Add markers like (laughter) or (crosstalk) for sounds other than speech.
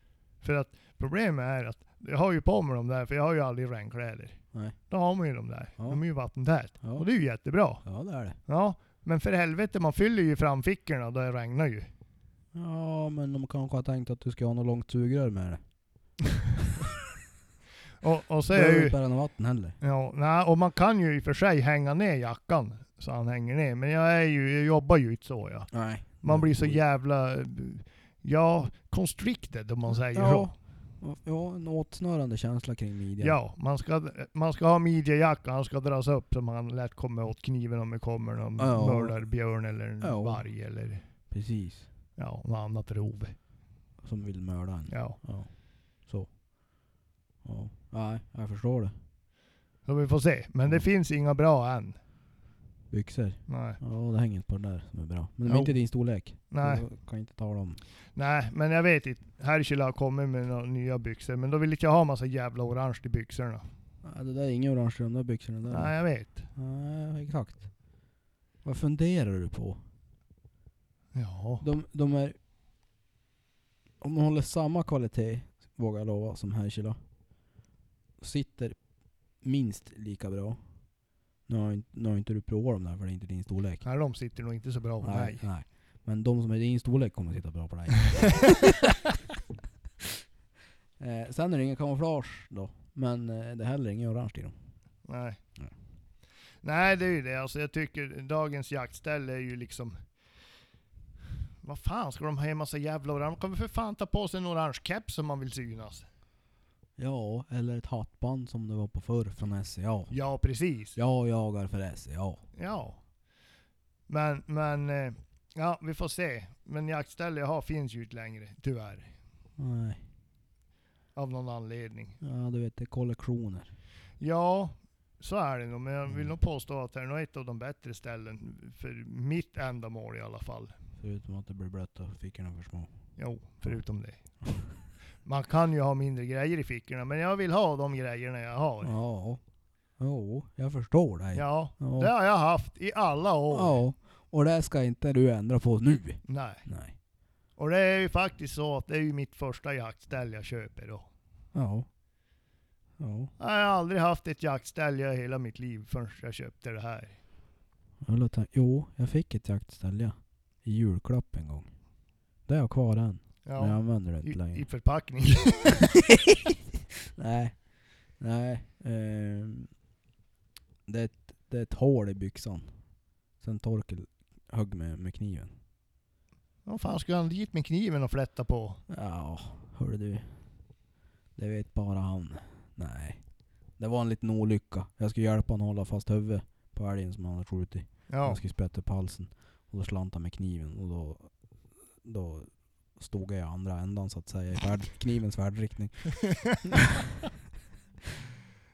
För att problemet är att jag har ju på mig dem där, för jag har ju aldrig regnkläder. Nej. Då har man ju dem där. Ja. De är ju vattentät. Ja. Och det är ju jättebra. ja, det är det. Ja, men för helvete, man fyller ju framfickorna då det regnar ju. Ja, men de kanske har tänkt att du ska ha något långt sugrör med dig. Och, och så Det är jag behöver ju... inte bära något vatten heller. Ja, nej, och man kan ju i och för sig hänga ner jackan så han hänger ner. Men jag, är ju, jag jobbar ju inte så ja. Nej. Man blir så Oj. jävla... Ja, constricted om man säger så. Ja. Ja, en åtsnörande känsla kring midjan. Ja, man ska, man ska ha midjejacka, han ska dras upp så man lätt kommer åt kniven om det kommer någon Ja. mördar björn eller en Ja. varg eller Precis. ja, något annat rov. Som vill mörda en. Ja. Ja. Så. Ja. Nej, jag förstår det. Så vi får se. Men det Ja. finns inga bra än. Byxor. Nej. Ja, det hänger inte på den där som är bra. Men de är Jo. inte din storlek. Nej. Så Då kan jag inte ta dem. Nej, men jag vet inte. Herkila har kommit med några nya byxor, men då vill inte jag ha massa jävla orange i byxorna. Nej, det där är ingen orange i de där byxorna där. Nej, jag vet. Nej, exakt. Vad funderar du på? Ja. De, de är... Om de håller samma kvalitet, vågar jag lova, som Herkila. Sitter minst lika bra. Nu har, inte, nu har inte du provat dem där för det är inte din storlek. Nej, de sitter nog inte så bra på mig. nej. Men de som är i din storlek kommer sitta bra på (laughs) dig. eh, sen är det ingen kamouflage då. Men eh, det är heller ingen orange i dem. Nej. Nej. Nej, det är ju det. Alltså, jag tycker dagens jaktställe är ju liksom... Vad fan ska de ha en massa jävla orange? Kommer för fan ta på sig en orange keps om man vill synas. Ja, eller ett hattband som det var på förr från SCA. Ja, precis. Jag jagar för E SCA. Ja. Men, men... eh, Ja, vi får se. Men jaktställe jag har finns ju inte längre, tyvärr. Nej, Av någon anledning. ja, du vet det är kollektioner. Ja, så är det nog. Men jag vill Mm. nog påstå att det är nog ett av de bättre ställen för mitt ändamål i alla fall. Förutom att det blir blött och fickorna för små. Jo, förutom det. Man kan ju ha mindre grejer i fickorna, men jag vill ha de grejerna jag har. Ja. Jo, jag förstår dig. Ja, Ja. det har jag haft i alla år. ja. Och det ska inte du ändra på nu. Nej. Nej. Och det är ju faktiskt så att det är ju mitt första jaktställ jag köper då. Ja. Ja. Jag har aldrig haft ett jaktställ i hela mitt liv förrän jag köpte det här. Jag låter, jo, jag fick ett jaktställ ja. I julklapp en gång. Det har jag kvar än. Men jag Ja, använder det i, inte längre. i förpackning. Nej. Nej. ehm, det, är ett, det är ett hål i byxan. Sen Torkel högg med, med kniven. (laughs) Vad fan ska han dit med kniven och flätta på? Ja, hör du. Det vet bara han. Nej. Det var en liten olycka. Jag skulle hjälpa honom hålla fast huvudet på älgen som han hade skjutit. Ja. Jag skulle sprätta upp halsen. Och då slant han med kniven och då, då stod jag i andra ändan så att säga, (laughs) i färd, knivens färdriktning.